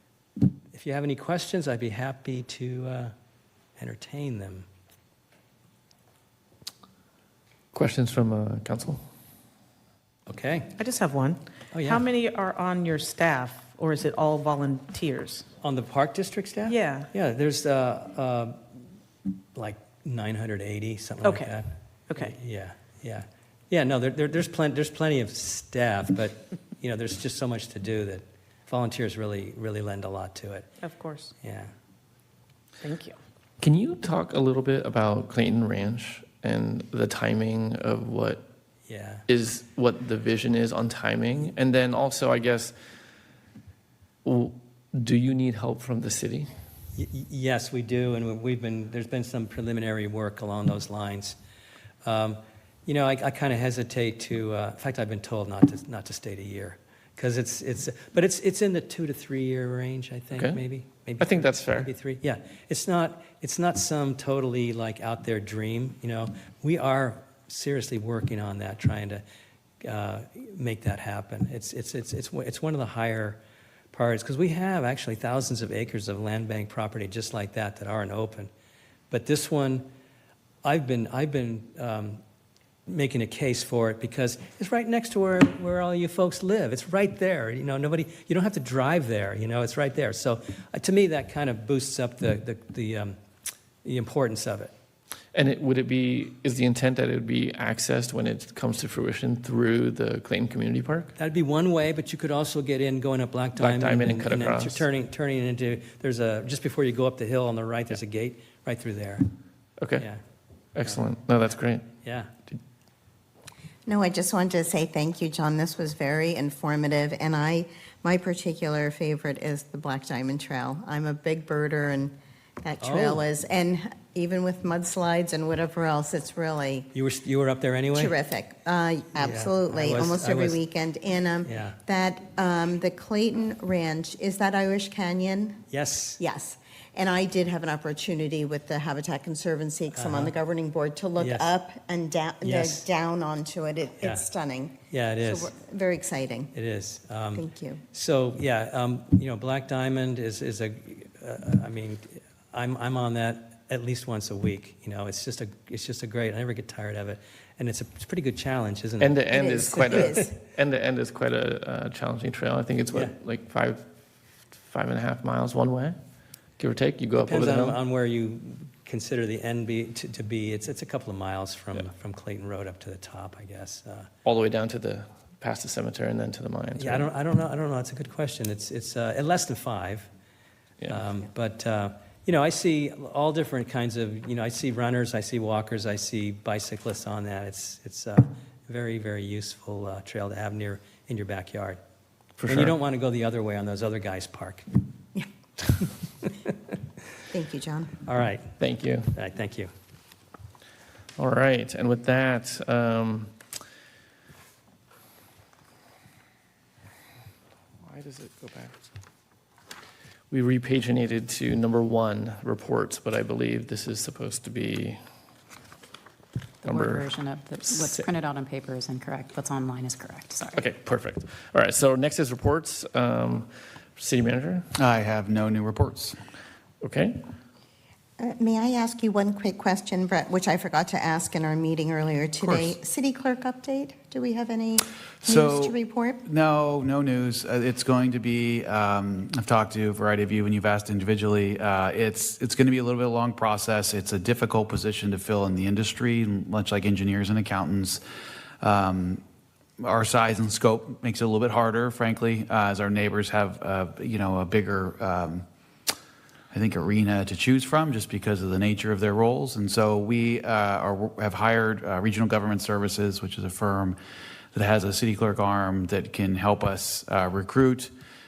if you have any questions, I'd be happy to uh, entertain them. Questions from uh, council? Okay? I just have one. Oh, yeah. How many are on your staff, or is it all volunteers? On the Park District staff? Yeah. Yeah, there's uh, uh, like 980, something like Okay. that. Okay. Yeah, yeah. Yeah, no, there, there- there's plenty, there's plenty of staff, but, you know, there's just so much to do that volunteers really, really lend a lot to it. Of course. Yeah. Thank you. Can you talk a little bit about Clayton Ranch and the timing of what Yeah. is what the vision is on timing? And then also, I guess, w- do you need help from the city? Y- y- Yes, we do, and we've been, there's been some preliminary work along those lines. Um, You know, I kind of hesitate to, uh, in fact, I've been told not to, not to state a year, because it's, it's, but it's, it's in the two to three-year range, I think, Okay. maybe? maybe I think three- that's fair. Maybe three, yeah. It's not, it's not some totally like out there dream, you know? We are seriously working on that, trying to uh, make that happen. It's, it's, it's, it's one- it's one of the higher parts, because we have actually thousands of acres of land bank property just like that that aren't open. But this one, I've been, I've been um, making a case for it because it's right next to where, where all you folks live. It's right there. You know, nobody, you don't have to drive there, you know, it's right there. So uh, to me, that kind of boosts up the, the, the, um, the importance of it. And it, would it be, is the intent that it would be accessed when it comes to fruition through the Clayton Community Park? That'd be one way, but you could also get in going up Black Black Diamond. Diamond and cut then across. Turning, turning it into, there's a, just before you go up the hill on the right, there's a gate right through there. Okay, Yeah, excellent. No, that's great. yeah. No, I just wanted to say thank you, John. This was very informative, and I, my particular favorite is the Black Diamond Trail. I'm a big birder, and that trail Oh. is, and even with mudslides and whatever else, it's really You were, you were up there anyway? terrific. Uh, Absolutely, I was- almost I every was- weekend. And um, Yeah. that, um, the Clayton Ranch, is that Irish Canyon? Yes. Yes. And I did have an opportunity with the Habitat Conservancy, because I'm on the governing board, to look Uh-huh. Yes. up and down, the Yes. down onto it. It- Yeah. It's stunning. Yeah, it So is. we're- Very exciting. It is. Um, Thank you. So, yeah, um, you know, Black Diamond is, is a, uh, I mean, I'm, I'm on that at least once a week, you know, it's just a, it's just a great, I never get tired of it, and it's a, it's a pretty good challenge, isn't it? End to end It is is. quite It a, is. end to end is quite a uh, challenging trail. I think it's Yeah. what, like five, five and a half miles one way, give or take? You go up Depends over the on, hill? on where you consider the end be, to, to be, it's, it's a couple of miles from, Yeah. from Clayton Road up to the top, I guess. Uh, All the way down to the, past the cemetery and then to the mines. Yeah, I right? don't, I don't know, I don't know, it's a good question, it's, it's, uh, less than five. Yeah. Um, But, uh, you know, I see all different kinds of, you know, I see runners, I see walkers, I see bicyclists on that. It's, it's a very, very useful uh, trail to have near, in your backyard. For And you sure. don't want to go the other way on those other guys' park. Thank you, John. All right, Thank you. all right, thank you. All right, and with that, um, why does it go back? We repaginated to number one, reports, but I believe this is supposed to be The word Number version of the- what's si- printed out on paper is incorrect. What's online is correct, sorry. Okay, perfect. All right, so next is reports. Um, City manager, I have no new reports. okay? Uh, May I ask you one quick question, Brett, which I forgot to ask in our meeting earlier today? City clerk update? Do we have any news So- to report? No, no news. Uh, It's going to be, um, I've talked to a variety of you and you've asked individually. Uh, It's, it's going to be a little bit of a long process. It's a difficult position to fill in the industry, much like engineers and accountants. Um, Our size and scope makes it a little bit harder, frankly, uh, as our neighbors have, uh, you know, a bigger um, I think, arena to choose from just because of the nature of their roles. And so we uh, are, have hired uh, Regional Government Services, which is a firm that has a city clerk arm that can help us uh, recruit